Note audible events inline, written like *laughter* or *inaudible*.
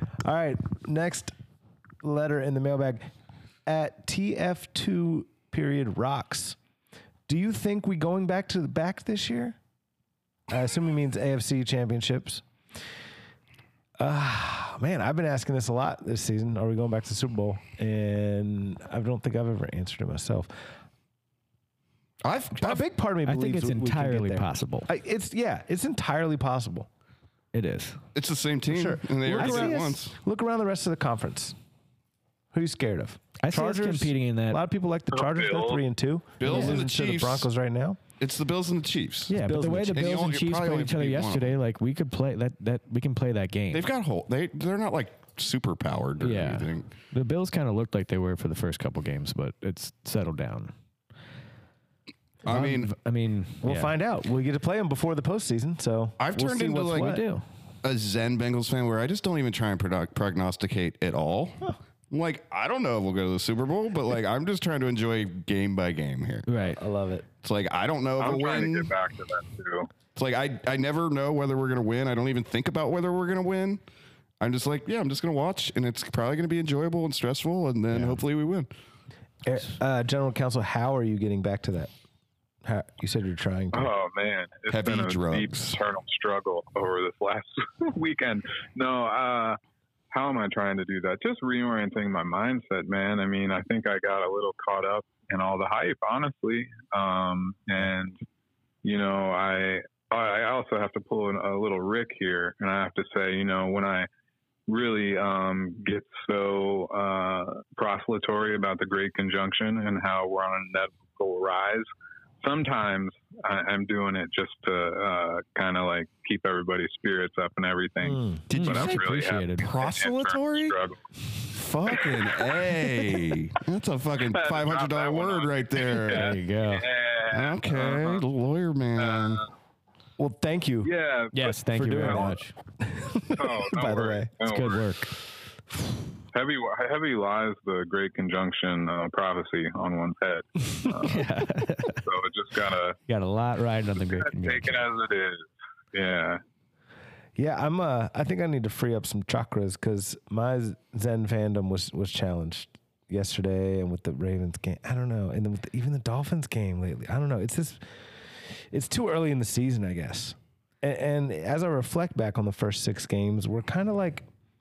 all right, next letter in the mailbag at TF2 period rocks. Do you think we going back to the back this year? I assume he means AFC championships. Ah, man, I've been asking this a lot this season. Are we going back to the Super Bowl? And I don't think I've ever answered it myself. I've, A I've big part of me I think believes it's we- we can get entirely there. possible. I, it's yeah, it's entirely possible. It is. It's the same team, Sure. *laughs* and they Look already around- did it us- once. Look around the rest of the conference. Who you scared of? I see us competing in that. A lot of people like the Oh, Chargers. They're Bills. three and two. Bills They're and the losing to the Chiefs. Broncos right now. It's the Bills and the Chiefs. Yeah, but Bills the and way the the Chiefs. Bills And and you Chiefs probably played only each other beat one of yesterday, like we could play that. That we can play that game. They've got whole. They they're not like super powered or yeah, anything. the Bills kind of looked like they were for the first couple games, but it's settled down. I mean, I mean, We'll yeah. find out. We get to play them before the postseason, so I've we'll turned see into what's like what. We do. a Zen Bengals fan where I just don't even try and product, prognosticate at all. Like I don't know if we'll go to the Super Bowl, but like I'm just trying to enjoy game by game here. Right. I love it. It's like I don't know if I'm we'll trying to win. get back to that too. It's like I I never know whether we're gonna win. I don't even think about whether we're gonna win. I'm just like, yeah, I'm just gonna watch, and it's probably gonna be enjoyable and stressful, and then hopefully we win. Er- Uh, General Counsel, how are you getting back to that? How, you said you're trying. To. Oh man, it's Heavy been a deep drugs. internal struggle over this last *laughs* weekend. No, uh, how am I trying to do that? Just reorienting my mindset, man. I mean, I think I got a little caught up in all the hype, honestly, um, and you know, I I also have to pull in a little Rick here, and I have to say, you know, when I really um, get so uh, proselatory about the Great Conjunction and how we're on a inevitable rise. Sometimes I, I'm doing it just to uh, kind of like keep everybody's spirits up and everything. Mm. Did But you I'm say *laughs* really happy. appreciated. *laughs* proselatory? Struggle. Fucking a. That's a fucking That's five hundred not dollar that one. word right There there. you go. *laughs* Yeah. Okay, Uh-huh. Uh. lawyer man. Well, thank you. Yeah. Yes, thank For you doing very that. much. but- oh, no By the worries. way, No It's good worries. work. Heavy, heavy lies the Great Conjunction uh, prophecy on one's head. Uh, *laughs* so it just gotta Got a lot *laughs* riding on the great take it conjunction. as it is. Yeah. Yeah, I'm. Uh, I think I need to free up some chakras because my Zen fandom was was challenged yesterday, and with the Ravens game, I don't know, and then with the, even the Dolphins game lately, I don't know. It's this. It's too early in the season, I guess. And, and as I reflect back on the first six games, we're kind of like,